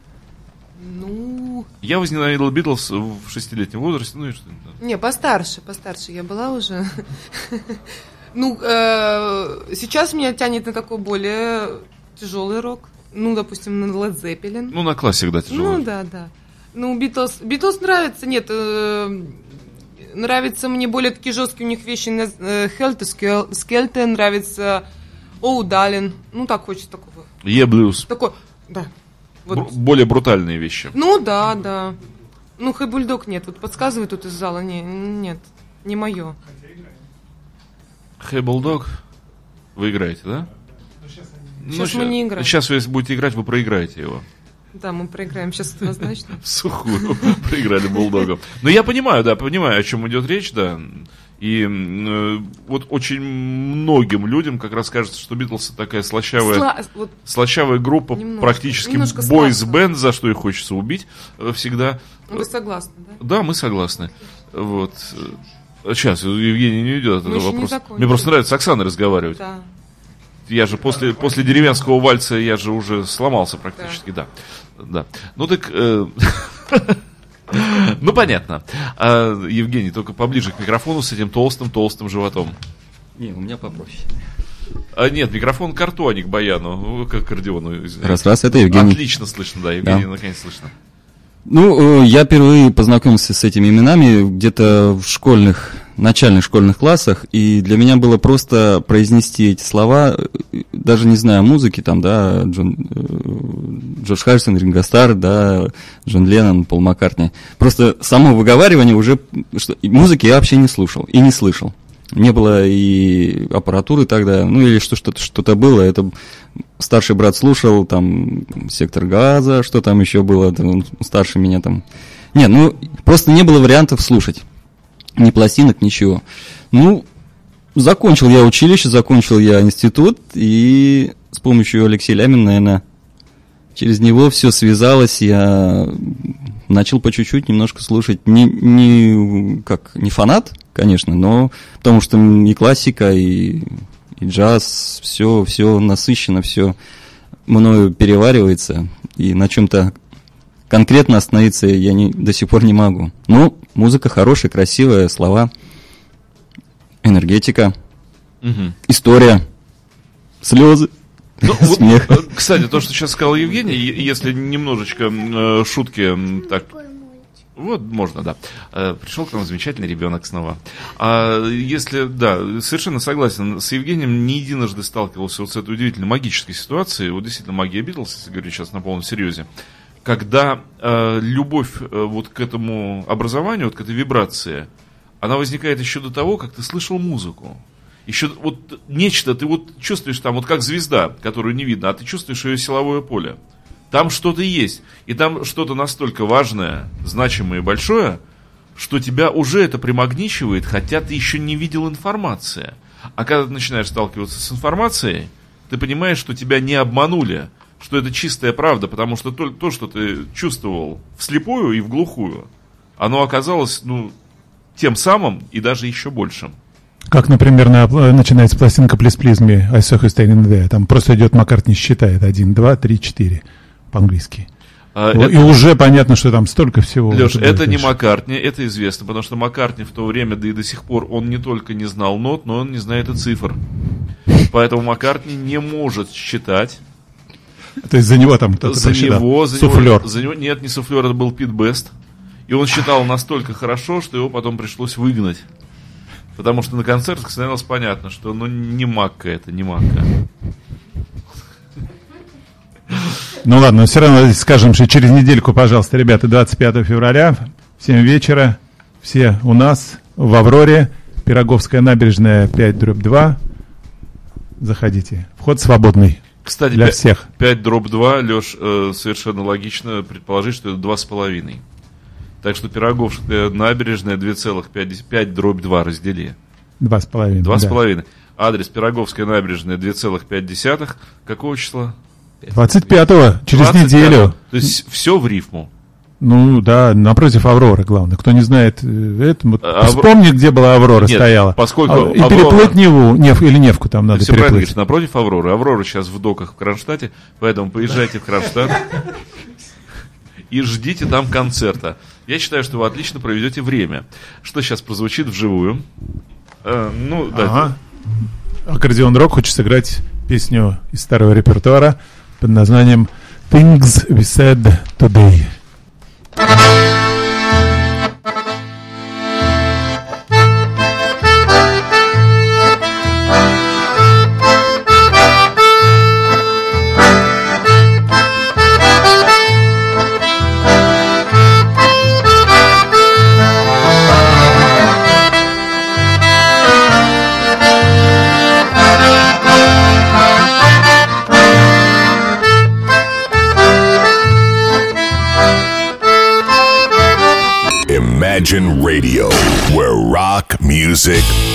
Ну, Я возненавидел Битлз в шестилетнем возрасте, ну и что не, постарше, постарше я была уже. Ну, э, сейчас меня тянет на такой более тяжелый рок. Ну, допустим, на Led Zeppelin. Ну, на классик, да, тяжело. Ну, да, да. Ну, Битлз, Битлз нравится, нет, э, нравится мне более такие жесткие у них вещи. Э, Helter Skelter нравится, Оу Далин. Ну, так хочется такого. Е-блюз. Такой, да. Вот. Бр- более брутальные вещи. Ну, да, да. Ну, Хэй Бульдог нет. Вот подсказывает тут из зала. Не, нет, не мое. Bulldog, вы играете, да? Ну, Сейчас мы не играем. Сейчас вы если будете играть, вы проиграете его. Да, мы проиграем сейчас однозначно. В сухую проиграли Булдогом. Но я понимаю, да, понимаю, о чем идет речь, да. И э, вот очень многим людям как раз кажется, что Битлз такая слащавая, Сла- вот слащавая группа, Немножко, практически бойс-бенд, за что их хочется убить э, всегда. вы согласны, да? Да, мы согласны. Вот. Сейчас, Евгений не уйдет от Мы этого вопроса. Мне просто нравится с Оксаной разговаривать. Да. Я же после, после деревенского вальса я же уже сломался практически, да. Да. Ну так. э, Ну понятно. А, Евгений, только поближе к микрофону с этим толстым-толстым животом. Не, у меня попроще. А, нет, микрофон к рту, а не к баяну. Ну, Как к аккордеону. извините. Раз-раз, это Евгений. Отлично слышно, да, Евгений, Да. наконец слышно. Ну, э, я впервые познакомился с этими именами где-то в школьных, начальных школьных классах, и для меня было просто произнести эти слова, э, даже не зная музыки, там, да, Джон, э, Джордж Харрисон, Ринго Старр, да, Джон Леннон, Пол Маккартни. Просто само выговаривание уже, что, музыки я вообще не слушал и не слышал. Не было и аппаратуры тогда, ну или что, что-то, что-то было, это старший брат слушал, там, сектор газа, что там еще было, там, старше меня там. Не, ну, просто не было вариантов слушать. Ни пластинок, ничего. Ну, закончил я училище, закончил я институт, и с помощью Алексея Лямина, наверное, через него все связалось, я начал по чуть-чуть немножко слушать. Не, не, как, не фанат, конечно, но потому что и классика, и, и джаз, все, все насыщенно, все мною переваривается, и на чем-то конкретно остановиться я не, до сих пор не могу. Ну, музыка хорошая, красивая, слова, энергетика, Мгм. история, слезы, Ну, вот, смех. э, кстати, то, что сейчас сказал Евгений, если немножечко э, шутки так Вот, можно, да. Э, Пришел к нам замечательный ребенок снова. А если, да, совершенно согласен, с Евгением не единожды сталкивался вот с этой удивительно магической ситуацией, вот действительно магия Битлз, если говорить сейчас на полном серьезе, когда э, любовь э, вот к этому образованию, вот к этой вибрации, она возникает еще до того, как ты слышал музыку. Еще вот нечто, ты вот чувствуешь там, вот как звезда, которую не видно, а ты чувствуешь ее силовое поле. Там что-то есть. И там что-то настолько важное, значимое и большое, что тебя уже это примагничивает, хотя ты еще не видел информации. А когда ты начинаешь сталкиваться с информацией, ты понимаешь, что тебя не обманули, что это чистая правда, потому что то, то что ты чувствовал вслепую и в глухую, оно оказалось, ну, тем самым и даже еще большим. Как, например, на, начинается пластинка «Please Please Me», «I saw you standing there». Там просто идет Маккартни считает. Один, два, три, четыре по-английски. А, и это... уже понятно, что там столько всего. Леш, это не Маккартни, это известно, потому что Маккартни в то время, да и до сих пор, он не только не знал нот, но он не знает и цифр. Поэтому Маккартни не может считать. То есть за него там кто-то За него, за суфлер. Него, за него, нет, не суфлер, это был Пит Бест. И он считал настолько хорошо, что его потом пришлось выгнать. Потому что на концертах становилось понятно, что ну не Макка это, не Макка. Ну ладно, но все равно скажем, что через недельку, пожалуйста, ребята, 25 февраля, в 7 вечера, все у нас в Авроре, Пироговская набережная 5 дробь 2. Заходите. Вход свободный. Кстати, для 5, всех. 5 дробь 2, Леш, э, совершенно логично предположить, что это 2,5. Так что Пироговская набережная 2,5 дробь 2 раздели. 2,5. 2,5. Да. Адрес Пироговская набережная 2,5. Какого числа? 25-го, через 25 неделю. То есть все в рифму. Ну да, напротив Авроры, главное. Кто не знает, э, это, вот, Авр... вспомни, где была Аврора Нет, стояла. Поскольку а, и Аврора... переплыть Неву, Нев, или Невку там надо все переплыть. Говоришь, напротив Авроры. Аврора сейчас в доках в Кронштадте, поэтому поезжайте в Кронштадт и ждите там концерта. Я считаю, что вы отлично проведете время. Что сейчас прозвучит вживую? Э, ну, да. Ага. Аккордеон рок хочет сыграть песню из старого репертуара под названием Things We Said Today. music.